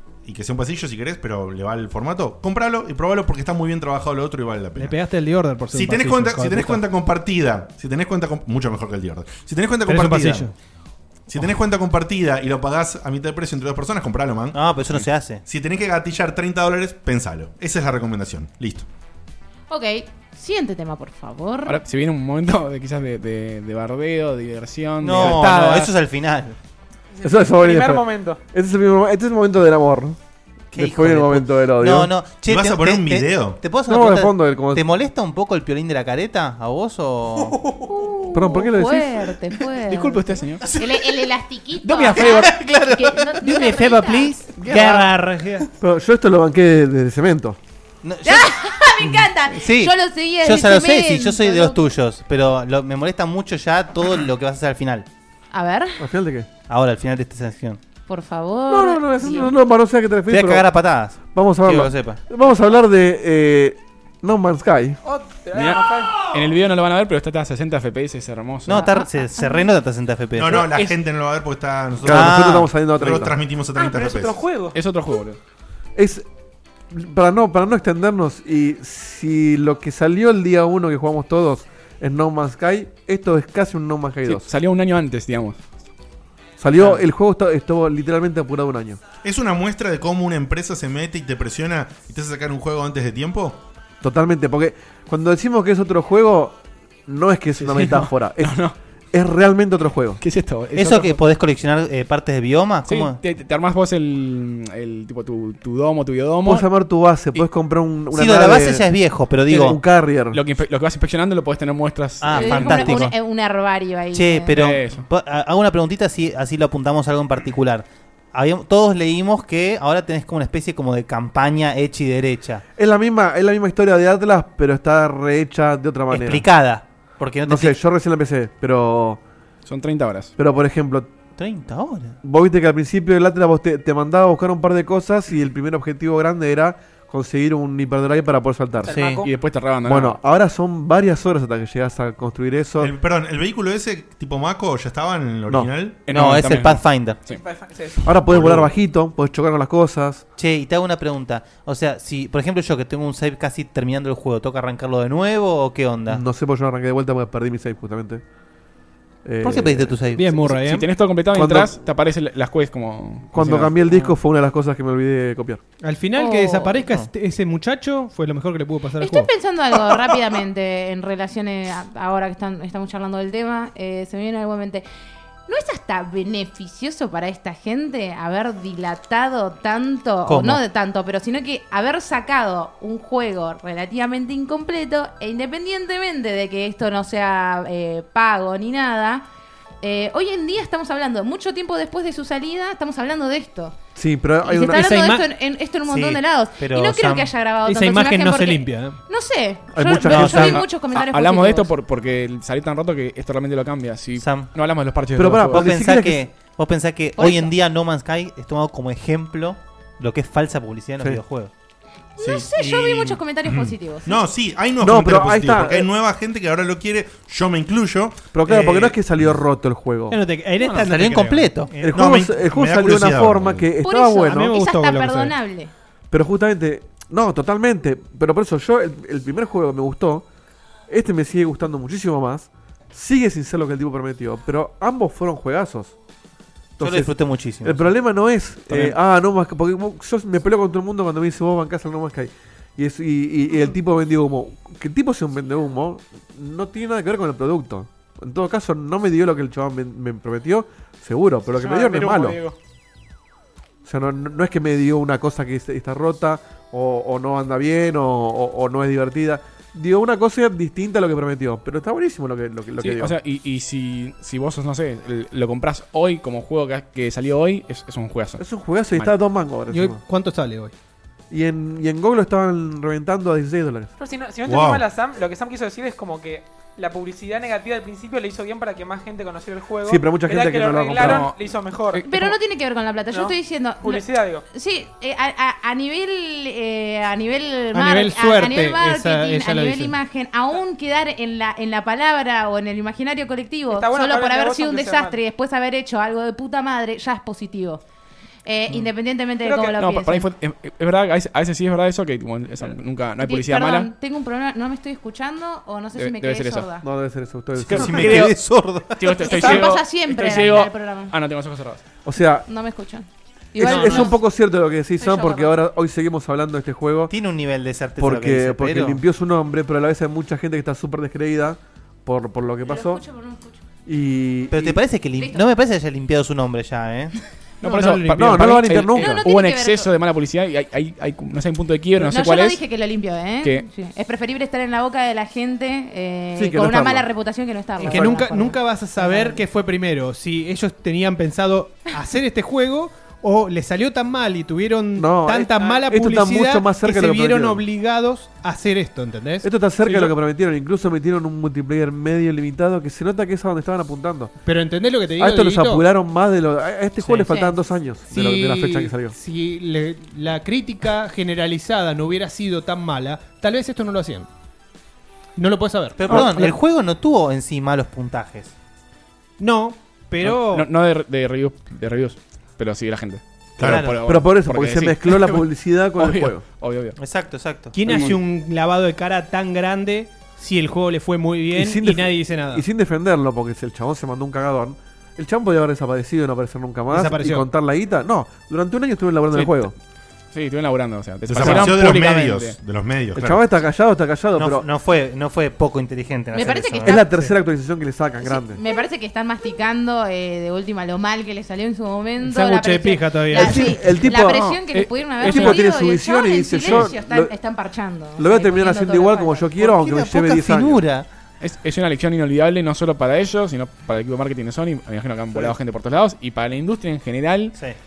Y que sea un pasillo si querés, pero le va el formato. Compralo y probalo porque está muy bien trabajado lo otro y vale la pena. Le pegaste el The Order por ser Si un tenés, pasillo, cuenta, hijo si de tenés puta. cuenta compartida, si tenés cuenta com- mucho mejor que el Diorder. Si tenés cuenta Tenés un compartida. pasillo. Si tenés cuenta compartida y lo pagás a mitad de precio entre dos personas, compralo, man. Ah, pero eso no se hace. Si tenés que gatillar 30 dólares, pensalo. Esa es la recomendación. Listo. Ok, siguiente tema, por favor. Ahora, si viene un momento de, quizás de, de, de bardeo, de diversión. No, de no, gastadas. eso es al final. Eso es Primer después. momento. Este es el, primer mo- este es el momento del amor. ¿Qué hijo después viene de el pu- momento del odio. No, no. Che, te- te- te- ¿Te, puedo hacer una No, de pregunta? fondo. del como- ¿Te molesta un poco el piolín de la careta a vos o...? Perdón, ¿por qué lo decís? Fuerte, fuerte. Disculpe usted, señor. El, el elastiquito. Do me a favor. Claro. Que no- no Do me a te favor, rías. please. Qué Pero yo esto lo banqué de, de cemento. Me encanta. Sí. Yo lo seguía Yo desde ya lo sé, cemento, sí, yo soy de los loco. tuyos, pero lo- me molesta mucho ya todo lo que vas a hacer al final. A ver, ¿Al final de qué? Ahora, al final de esta sección. por favor. No, no, no, eso Dios. no, no, no sé a qué te Te voy refieres. a cagar a patadas. Vamos a Quiero hablar. que lo sepa. Vamos a hablar de eh, No Man's Sky. Mirá, en el video no lo van a ver, pero está a 60 FPS, es hermoso. No, está- se, se renota hasta 60 FPS. No, no, la Es- gente no lo va a ver porque está. Nosotros, Claro, nosotros Ah. estamos saliendo a Nosotros 30. transmitimos a 30 Ah, pero es FPS. otro juego. Es otro juego, boludo. Es. Para no, para no extendernos, y si lo que salió el día 1 que jugamos todos es No Man's Sky, esto es casi un No Man's Sky Sí, 2. salió un año antes, digamos. Salió, el juego estu- estuvo literalmente apurado un año. ¿Es una muestra de cómo una empresa se mete y te presiona y te hace sacar un juego antes de tiempo? Totalmente, porque cuando decimos que es otro juego, no es que es una metáfora. es, es realmente otro juego. ¿Qué es esto? ¿Eso que podés coleccionar eh, partes de biomas? Sí, ¿Cómo? te, te armás vos el, el tipo tu, tu domo, tu biodomo. Puedes armar tu base, puedes comprar un, una Sí, lo de la nave- base ya es viejo, pero digo- Un carrier. Lo que, infe- lo que vas inspeccionando lo podés tener muestras. Ah, eh, Es como Un, un- un herbario ahí. Che, de- pero Eso. po- a- hago una preguntita si así lo apuntamos a algo en particular. Habíamos- todos leímos que ahora tenés como una especie como de campaña hecha y derecha. Es la misma, es la misma historia de Atlas, pero está rehecha de otra manera. Explicada, porque no sé, te yo recién la empecé, pero son 30 horas. Pero por ejemplo, 30 horas. vos viste que al principio del Atlas vos te, te mandaba a buscar un par de cosas y el primer objetivo grande era conseguir un hiperdrive para poder saltar. Sí. Y después te reabandonaban. Bueno, ahora son varias horas hasta que llegas a construir eso. El- perdón, ¿el vehículo ese tipo Mako ya estaba en el No. original? No, es el Pathfinder. Ahora podés volar bajito, podés chocar con las cosas. Che, y te hago una pregunta. O sea, si, por ejemplo, yo que tengo un save casi terminando el juego, ¿toca arrancarlo de nuevo o qué onda? No sé por qué yo arranqué de vuelta porque perdí mi save justamente. Eh, ¿Por qué pediste tu save? Bien, Murray, Si, ¿eh? si tenés todo completado y Cuando- entras, te aparecen las quests como. Cuando mencionadas. cambié el disco fue una de las cosas que me olvidé de copiar. Al final que Oh, desaparezca este- ese muchacho fue lo mejor que le pudo pasar al Estoy juego. pensando algo rápidamente en relación a- ahora que están, estamos charlando del tema. eh, se me viene algo en mente. ¿No es hasta beneficioso para esta gente haber dilatado tanto, o ¿Cómo? no de tanto, pero sino que haber sacado un juego relativamente incompleto e independientemente de que esto no sea eh, pago ni nada, eh, hoy en día estamos hablando, mucho tiempo después de su salida, estamos hablando de esto. Sí, pero Y hay se una. Esa está hablando de ima- esto en, en- esto en un montón Sí, de lados. Y pero, no creo Sam, que haya grabado esa tanto imagen personaje no se porque- limpia, ¿eh? No sé. Hay yo mucha yo gente- vi Sam, muchos comentarios Ah, hablamos de esto positivos. por- porque salió tan rato que esto realmente lo cambia. Si Sam. no hablamos de los parches Pero de los pará, juegos. ¿Vos Porque si pensás, querés que, vos pensás que Por hoy eso. en día No Man's Sky es tomado como ejemplo lo que es falsa publicidad en los Sí. videojuegos? No sé, yo vi muchos comentarios positivos. No, sí, hay nuevos No, comentarios pero ahí positivos, está. porque hay nueva gente que ahora lo quiere, yo me incluyo. Pero claro, Eh, porque no es que salió roto el juego. Ya no te- en esta no te salió creo. incompleto. Eh, El no, juego, me- el juego me da salió de una curiosidad, forma boludo. que Por estaba eso bueno. A mí me es gustó hasta lo que salió. perdonable. Pero justamente, no, totalmente. Pero por eso yo, el, el primer juego que me gustó, este me sigue gustando muchísimo más. Sigue sin ser lo que el tipo prometió, pero ambos fueron juegazos. Yo lo Entonces, disfruté muchísimo. el problema no es, También. eh, ah, no más, porque mo- yo me peleo con todo el mundo cuando me dice, vos bancás al No Man's Sky. Y, es, y, y- y el tipo vendió humo. Que el tipo sea un vende humo no tiene nada que ver con el producto. En todo caso, no me dio lo que el chabón me, me prometió, seguro, pero lo que Ah, me dio no es malo. O sea, no, no- no es que me dio una cosa que es- está rota o, o no anda bien o, o- o no es divertida. Dio una cosa distinta a lo que prometió. Pero está buenísimo lo que, lo que, lo Sí, que dio. o sea, y, y si, si vos sos, no sé, el- lo comprás hoy como juego que, que salió hoy, es, es un juegazo. es un juegazo y Mal. está a dos mangos ahora. ¿Y hoy encima. cuánto sale hoy? Y, en, y en Google lo estaban reventando a 16 dólares. Pero si no, si no Wow. entendí mal a Sam, lo que Sam quiso decir es como que la publicidad negativa al principio le hizo bien para que más gente conociera el juego. Sí, pero mucha gente Era que no lo lo ha arreglaron, comprado. le hizo mejor. Eh, Pero no tiene que ver con la plata. Yo No. estoy diciendo. Publicidad, digo. Sí, eh, a, a- a nivel eh, a nivel, A mar- nivel a- suerte, a nivel marketing, esa- ella a lo nivel dice. imagen, aún quedar en la en la palabra o en el imaginario colectivo Está bueno solo hablar por de haber vos sido un aunque sea desastre y después haber hecho algo de puta madre ya es positivo. Eh, Independientemente de Creo cómo que- lo No, pa- piensen. para mí fue- es, es verdad, que a veces, a veces sí es verdad eso, que tipo, esa- nunca, no hay Ti- publicidad Perdón, mala. Tengo un problema, no me estoy escuchando o no sé Debe- si me debe quedé ser eso. sorda. No debe ser eso. ustedes- Creo- Si me creo- quedé sordo. Chicos, estoy, estoy Eso me ciego. pasa siempre estoy a la mitad ciego. del programa. Ah, no, tengo los ojos cerrados. O sea, No me escuchan. es, Igual es no. un poco cierto lo que decís, Soy Sam, yo, porque perdón. ahora hoy seguimos hablando de este juego. Tiene un nivel de certeza. lo que porque, dice, porque pero- limpió su nombre, pero a la vez hay mucha gente que está súper descreída por, por lo que Pero pasó. escucho, pero no escucho. Y, Pero te y- parece que lim- Listo. no me parece que haya limpiado su nombre ya, ¿eh? No, No, por no eso. lo pa- limpiaron. pa- No, no lo van a el- limpiar el- nunca. No, no Hubo un tiene que ver exceso con- de mala publicidad y hay, hay- hay- no sé, hay un punto de quiebre, no, No, sé yo cuál no es. dije que lo limpio, ¿eh? ¿Qué? Sí. Es preferible estar en la boca de la gente eh, Sí, que con no una estarlo. mala reputación que no estarlo. Es que de nunca, alguna forma. nunca vas a saber qué fue primero. Si ellos tenían pensado hacer este juego o le salió tan mal y tuvieron No, tanta es- mala esto está publicidad mucho más cerca que de se lo que vieron prometieron. obligados a hacer esto, ¿entendés? Esto está cerca Sí, de lo yo- que prometieron. Incluso metieron un multiplayer medio limitado que se nota que es a donde estaban apuntando. Pero ¿entendés lo que te digo? A esto los Dieguito? apuraron más de lo. A a este juego le faltaban Sí. dos años Si, de, lo- de la fecha que salió. si le- la crítica generalizada no hubiera sido tan mala, tal vez esto no lo hacían. No lo puedes saber. Pero perdón, el juego no tuvo en sí malos puntajes. No, pero... No, no de, de reviews, de reviews, pero sí de la gente. Claro. Pero por eso, porque, se sí. mezcló la publicidad con el Obvio, juego. Obvio, obvio. Exacto, exacto. ¿Quién hace un lavado de cara tan grande si el juego le fue muy bien y, def- nadie dice nada? Y sin defenderlo, porque si el chabón se mandó un cagadón. El chabón podía haber desaparecido y no aparecer nunca más. Desapareció. Y contar la guita. No, durante un año estuve elaborando Sí, el juego. Sí, estuvieron laburando, o sea, Desapareció de los medios, de los medios, El chaval está callado, está callado, No- pero. no fue, no fue poco inteligente. en Me hacer parece eso, que ¿eh? es la está- tercera actualización que le sacan, grande. Me parece que están masticando eh, de última lo mal que le salió en su momento. sándwich de presión- pija todavía. La, El sí, ti- el la tipo- presión que le eh, pudieron el haber tipo metido tiene su y el visión chabón y en dice, silencio, yo Están, lo- están parchando. Lo voy a terminar Poniendo haciendo todo igual lo como cual. yo quiero, aunque me lleve 10 años. Es, es una lección inolvidable no solo para ellos, sino para el equipo de marketing de Sony. Me imagino que han volado gente por todos lados. Y para la industria en general.